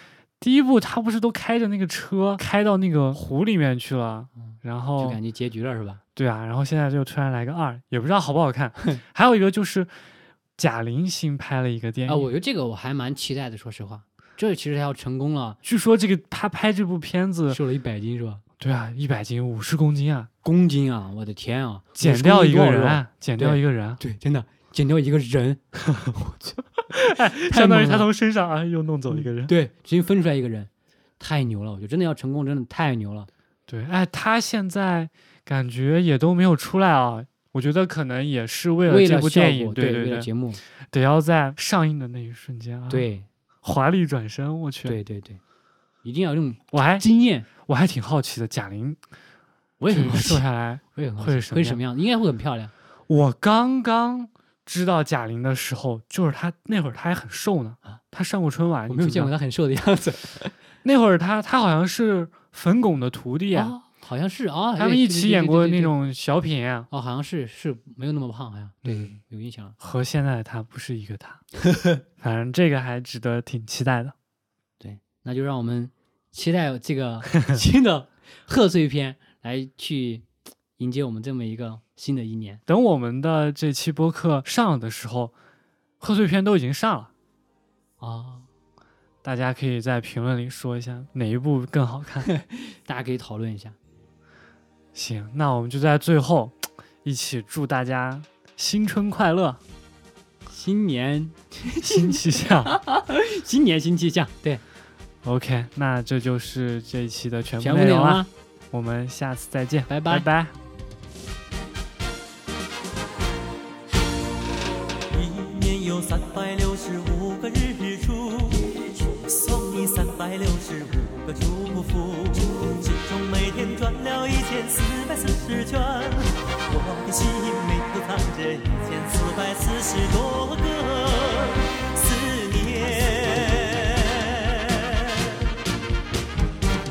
第一部他不是都开着那个车开到那个湖里面去了，嗯然就后感觉结局了是吧？对啊，然后现在就突然来个二，也不知道好不好看。还有一个就是贾玲新拍了一个电啊、影，我觉得这个我还蛮期待的，说实话，这其实他要成功了，据说这个她拍这部片子，瘦了一百斤是吧？对啊，一百斤五十公斤啊，公斤啊，我的天啊，减50掉公一斤个多少人肉，啊，减掉对一个人啊，对，真的减掉一个人，太相当于猛她了从身上啊又弄走一个人。对，直接分出来一个人，太牛了！我觉得真的要成功，真的太牛了。对，哎，他现在感觉也都没有出来啊。我觉得可能也是为了为啊这了部效电影，果，对为了对，啊节目，得要在上映的那一瞬间啊，，对华丽转身，我去，对对对，一定要用我还经验。我还挺好奇的，贾玲我也这很好奇瘦，下来，我也很好 会奇什么会样什么样子？应该会很漂亮我刚刚知道贾玲的时候，就是她那会儿她还很瘦呢啊，她上过春晚，你我没有记见不过记得她很瘦的 样子。那会儿她她好像是冯巩的徒弟啊，哦，好像是啊，他对们一对起对演对过对那对种小品啊，哦，好像是是没有那么胖，好像对嗯有印象了。和现在的他不是一个他。 反正这个还值得挺期待的。对，那就让我们期待这 个新的贺岁片来去迎接我们这么一个新的一年。等我们的这期播客上了的时候，贺岁片都已经上了，哦，大家可以在评论里说一下哪一部更好看。 大家可以讨论一下。行，那我们就在最后一起祝大家新春快乐， 新年，新气象。新年新气象，对， OK，那这就是这一期的全部全部内内容容了，啊，我们下次再见，拜拜拜拜一年有三百六十五个日出，送你三百六十五个祝福，心中每天转了一千四百四十圈，我的心里头藏着一千四百四十多个思念。